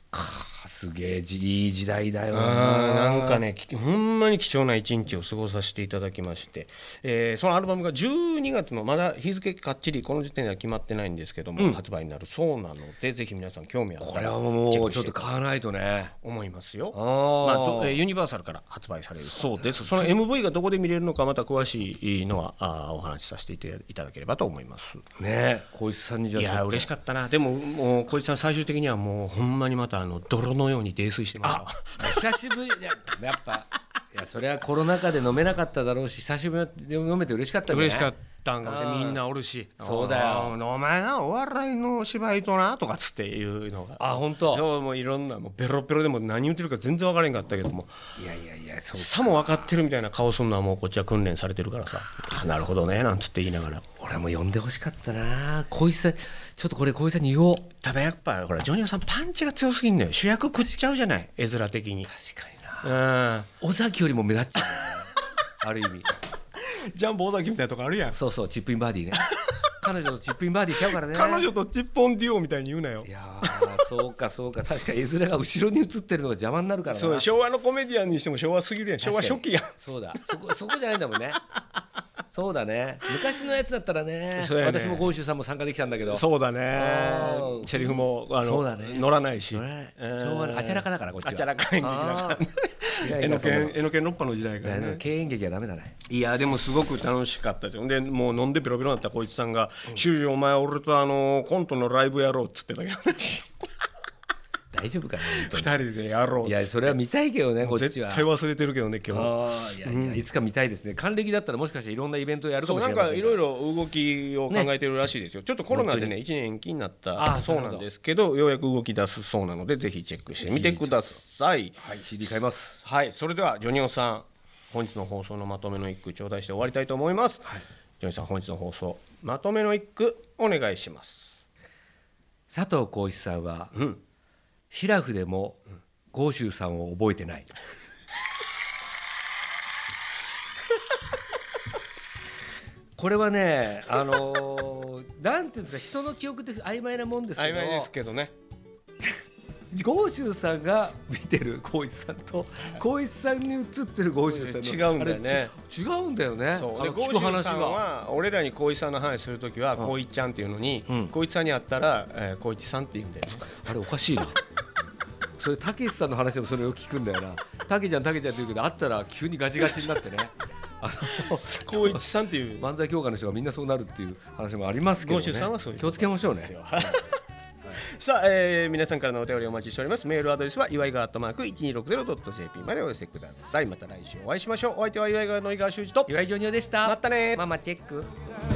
すげえじいい時代だよあーなんかねねきほんまに貴重な一日を過ごさせていただきまして、えーそのアルバムが12月のまだ日付かっちりこの時点では決まってないんですけども、うん発売になるそうなのでぜひ皆さん興味あったらこれはもうチェックちしょってと買わないとね思いますよあ、まあどえーーユニバーサルから発売されるそうですその MV がどこで見れるのかまた詳しいのはあーお話しさせていただければと思いますね小石さんにじゃいやー嬉しくかったなでももう小市さん最終的にはもうほんまにまたあの泥のように泥酔してましたわ久しぶりいややっぱいやそれはコロナ禍で飲めなかっただろうし久しぶりに飲めて嬉しかったんじゃな嬉いしかったんかもしれないみんなおるしそうだよあーお前なお笑いの芝居となとかっつっていうのがあ本当そうもういろんなもうベロベロでも何言ってるか全然分からへんかったけどもいやいやいやそうさも分かってるみたいな顔すんのはもうこっちは訓練されてるからさあなるほどねなんつって言いながら俺も呼んでほしかったな小石さんちょっとこれ小石さんに言おうただやっぱほらジョニオさんパンチが強すぎんのよ主役食っちゃうじゃない絵面的に確かになうん尾崎よりも目立っち ゃうよねある意味ジャンボ尾崎みたいなとこあるやんそうそうチップインバーディーね彼女とチップインバーディーしちゃうからね彼女とチッポンデュオみたいに言うなよいやーそうかそうか確か絵面が後ろに映ってるのが邪魔になるからなそう昭和のコメディアンにしても昭和すぎるやん昭和初期やんそうだそこそこじゃないんだもんねそうだね昔のやつだったらねそうやね私もゴーシュさんも参加できたんだけどそうだうねんセリフもあその、うだね乗らないしそれ昭和のあちゃらかだからこっちはあちゃらか演劇だから あーえのけいやいんやえのけん六波の時代そかうらだねね敬遠劇はダメだねいやでもすごく楽しかったですよでもう飲んでベロベロになったこいつさんが「修士お前俺とあのコントのライブやろう」っつってたけど大丈夫かな本当に 二人でやろうっいつやっそれは見たいけどねこってち絶は対忘れてるけどね今日あーいやいやいつか見たいですね還暦だったらもしかしていろんなイベントやるかそもうしなれんませんかいろいろ動きを考えてるらしいですよ、ちょっとコロナでね1年延期になったあーそうなんですけどようやく動き出すそうなのでぜひチェックしてみてくださいはい CD 買いますはいそれではジョニオさん本日の放送のまとめの一句頂戴して終わりたいと思います、ジョニオさん本日の放送まとめの一句お願いします佐藤浩市さんはうんシラフでもゴーシュさんを覚え てないこれはねあのーなんていうんですか人の記憶って曖昧なもんですけ曖ど昧ですけどねゴーシュさんが見てる浩一さんと浩一さんに映ってるゴーシュさんの違うんだよねあれち違うんだよねそうあでのゴー聞くシュウ話さんはは俺らに光一さんの話するときは光一ちゃんっていうのにうん光一さんに 会ったらえー光一さんって言うんだよねあれおかしいなそれたけしさんの話でもそれを聞くんだよなたけちゃんたけちゃんって言うけど会ったら急にガチガチになってねあの光一さんっていう漫才協会の人がみんなそうなるっていう話もありますけど、ね、ゴーシュさんはそういう気をつけましょうね さあ、えー皆さんからのお便りお待ちしておりますメールアドレスは岩井川アットマーク 1260.jp までお寄せくださいまた来週お会いしましょうお相手は岩井川の井川修司と岩井ジョニオでしたまたねママチェック